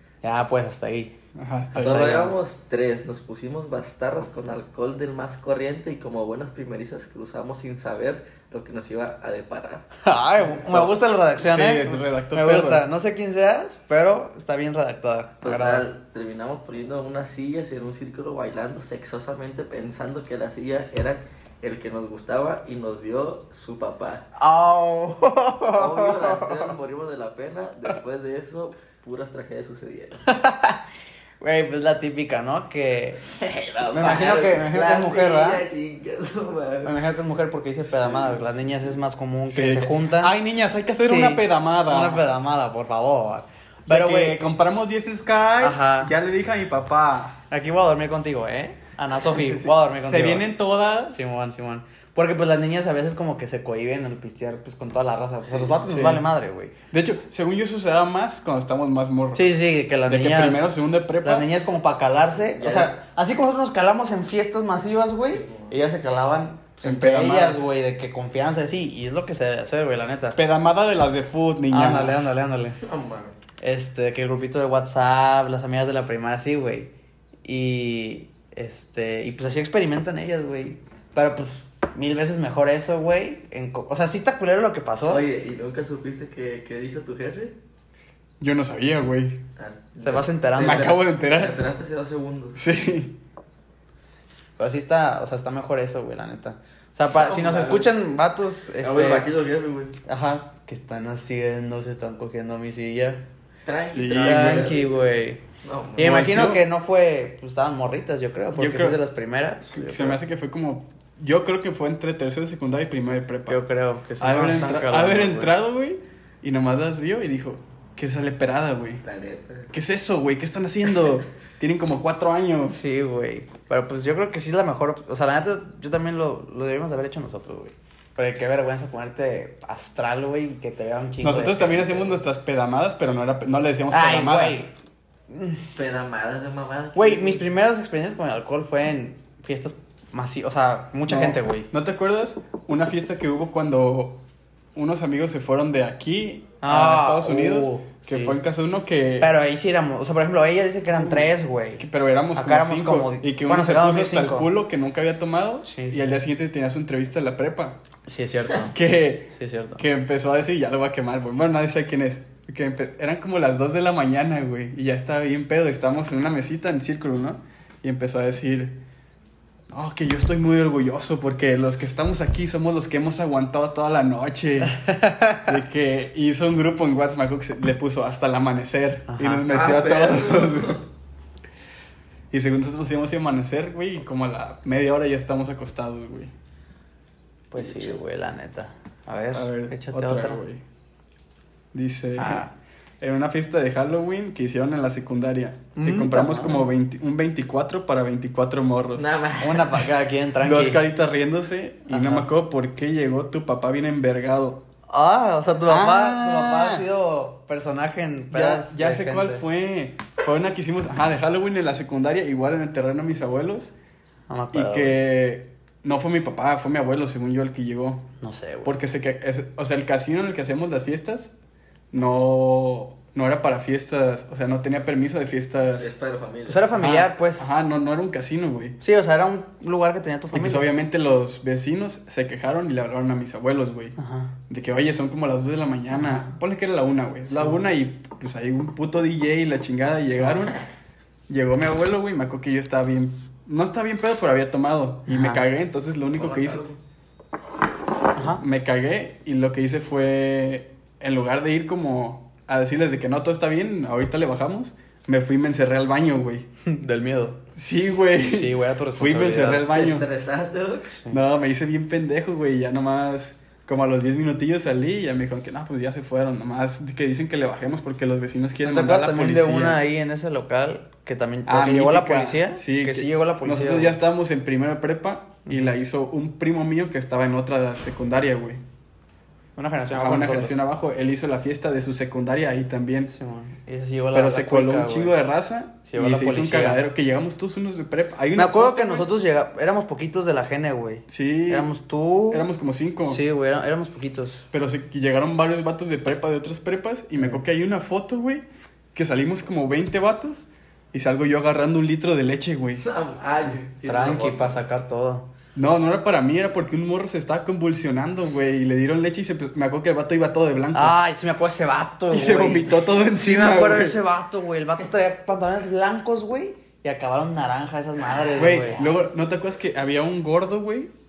Ya, pues hasta ahí. Ajá, está Hasta bien. Solo ahí. éramos tres, nos pusimos bastarras con alcohol del más corriente y como buenas primerizas cruzamos sin saber lo que nos iba a deparar. Ay, me gusta la redacción, Sí, ¿eh? redactó me perro. gusta. No sé quién seas, pero está bien redactada. Agradable. Total, terminamos poniendo unas sillas en un círculo bailando sexosamente pensando que las sillas eran el que nos gustaba y nos vio su papá. Au. Obvio, las tres morimos de la pena, después de eso puras tragedias sucedieron. Güey, pues la típica, ¿no? Que. me imagino que- me imagino que es mujer, ¿verdad? Me ¿verdad? imagino que es mujer porque dice pedamada. Las niñas es más común Sí, que se que- juntan. Ay, niñas, hay que hacer Sí. una pedamada. Una pedamada, por favor. Pero, Pero, que güey, compramos 10 Sky. Ajá. Ya le dije a mi papá. aquí voy a dormir contigo, ¿eh? Ana Sofía, voy a dormir Se contigo. vienen todas. Simón, Simón. Porque, pues, las niñas a veces como que se cohiben al pistear, pues, con toda la raza. Pues, a los vatos sí. nos vale madre, güey. De hecho, según yo, suceda más cuando estamos más morros. Sí, sí, que las de niñas... que primero, segundo de prepa. Las niñas como para calarse. Ya o es. sea, así como nosotros nos calamos en fiestas masivas, güey, ellas se calaban En entre pedamadas. ellas, güey, de que confianza, y sí. Y es lo que se debe hacer, güey, la neta. Pedamada de las de food, niña. Ándale, ándale, ándale. No mames. Este, que el grupito de WhatsApp, las amigas de la primaria, sí, güey. Y, este, y pues así experimentan ellas, güey. Pero pues mil veces mejor eso, güey. en co- O sea, sí está culero lo que pasó. Oye, ¿y nunca supiste que, que dijo tu jefe? Yo no sabía, güey. Ah, Te vas enterando. Me acabo de Te enterar. enteraste hace dos segundos. Sí. Pero sí está, o sea, está mejor eso, güey, la neta. O sea, pa- si nos escuchan vatos, Ah, güey, este... imagino el jefe, güey. Ajá, que están haciendo, se están cogiendo mi silla. Tranqui, Sí, tranqui. Tranqui, güey. No, mames. Y me imagino Volteo. que no fue, pues estaban morritas, yo creo, porque creo- es de las primeras. Yo Se creo. me hace que fue como. Yo creo que fue entre tercero de secundaria y primero de prepa. Yo creo que sí. haber, no, están entra- calando, haber güey. entrado, güey. Y nomás las vio y dijo: ¿Qué es leperada, güey? La neta. ¿Qué es eso, güey? ¿Qué están haciendo? Tienen como cuatro años. Sí, güey. Pero pues yo creo que sí es la mejor. op- O sea, la neta, yo también lo, lo deberíamos haber hecho nosotros, güey. Pero qué vergüenza ponerte astral, güey, y que te vea un chingo. Nosotros de también gente, hacíamos güey. nuestras pedamadas, pero no, era, no le decíamos Ay, pedamada. güey. Pedamadas de mamada. Güey, mis primeras experiencias con el alcohol fue en fiestas masivas. O sea, mucha No. gente, güey. ¿No te acuerdas? Una fiesta que hubo cuando unos amigos se fueron de aquí a Ah, Estados Unidos. uh, que sí. fue en casa de uno que. Pero ahí sí éramos. O sea, por ejemplo, ella dice que eran tres, güey. que- pero éramos Acá como éramos cinco. como- y que bueno, uno se éramos puso hasta el cinco. culo que nunca había tomado. Sí, sí. Y al día siguiente tenía su entrevista en la prepa. Sí, es cierto. Que, Sí, es cierto. que empezó a decir, ya lo voy a quemar, güey. Bueno, nadie sabe quién es. Que empe- eran como las 2 de la mañana, güey. Y ya estaba bien pedo. Estábamos en una mesita en círculo, ¿no? Y empezó a decir, oh, que yo estoy muy orgulloso porque los que estamos aquí somos los que hemos aguantado toda la noche. De que hizo un grupo en WhatsApp me acuerdo que se- le puso hasta el amanecer. Y Ajá. nos metió Ah, a todos. perro. güey. Y según nosotros íbamos a amanecer, güey, y como a la media hora ya estamos acostados, güey. Pues sí, güey, la neta. A ver, A ver, échate otra, otra. güey. Dice, Ah. en una fiesta de Halloween que hicieron en la secundaria, que Mm, compramos ta como 20 un 24 para 24 morros. Nada más. Una para cada quien, tranqui. Dos caritas riéndose y no Ajá. me acuerdo por qué llegó tu papá bien envergado. Ah, o sea, tu papá, Ah. tu papá ha sido personaje en Ya, pedas ya de sé gente. cuál fue. Fue una que hicimos, ajá, de Halloween en la secundaria, igual en el terreno de mis abuelos. No me Y acuerdo. güey. que no fue mi papá, fue mi abuelo, según yo, el que llegó. No sé, güey. Porque se que, es- o sea, el casino en el que hacemos las fiestas no, no era para fiestas, o sea, no tenía permiso de fiestas. Es para la familia. Pues era familiar, Ajá, pues. Ajá, no, no era un casino, güey. Sí, o sea, era un lugar que tenía tu Y pues familia. obviamente los vecinos se quejaron y le hablaron a mis abuelos, güey. Ajá. De que, oye, son como las 2 de la mañana. Ponle que era la 1, güey. Es la Sí. 1 y pues ahí un puto DJ y la chingada y llegaron. Llegó mi abuelo, güey, me acuerdo que yo estaba bien... No estaba bien pedo, pero había tomado. Y me Ajá. cagué, entonces lo único que hice... Ajá. me cagué y lo que hice fue, en lugar de ir como a decirles de que no, todo está bien, ahorita le bajamos, me fui y me encerré al baño, güey. Del miedo. Sí, güey. Sí, güey, era tu Fui y me encerré al responsabilidad. Te baño. estresaste, loco. No, me hice bien pendejo, güey, ya nomás... Como a los 10 minutillos salí y ya me dijeron que no, pues ya se fueron. Nomás que dicen que le bajemos porque los vecinos ¿No quieren te mandar acuerdas a la también policía. de una ahí en ese local que también Ah, que llegó la mítica. policía? Sí, Que, sí llegó la policía. Nosotros güey. ya estábamos en primero de prepa y la hizo un primo mío que estaba en otra secundaria, güey. Una generación a abajo Ah, una de nosotros. generación abajo. Él hizo la fiesta de su secundaria ahí también. Simón. Y ese sí llegó la- Pero la se coló cueca, un chingo güey. de raza Se llevó y la se hizo un policía. cagadero. Que llegamos todos unos de prepa. Hay Me una acuerdo foto, que güey. nosotros llega... éramos poquitos de la gene, güey. Sí. Éramos, Éramos tú. como cinco. Sí, güey, era- éramos poquitos. Pero se, que llegaron varios vatos de prepa, de otras prepas. Y me acuerdo que hay una foto, güey, que salimos como 20 vatos. Y salgo yo agarrando un litro de leche, güey. Ay, sí, Tranqui, no, para sacar todo. No, no era para mí, era porque un morro se estaba convulsionando, güey. Y le dieron leche y se, me acuerdo que el vato iba todo de blanco. Ay, sí me acuerdo de ese vato, y Ah, güey. se vomitó todo Sí, me encima. acuerdo de güey. ese vato, güey. El vato traía pantalones blancos, güey. Y acabaron naranja esas madres, Güey, güey. luego, ¿no te acuerdas que había un gordo, güey?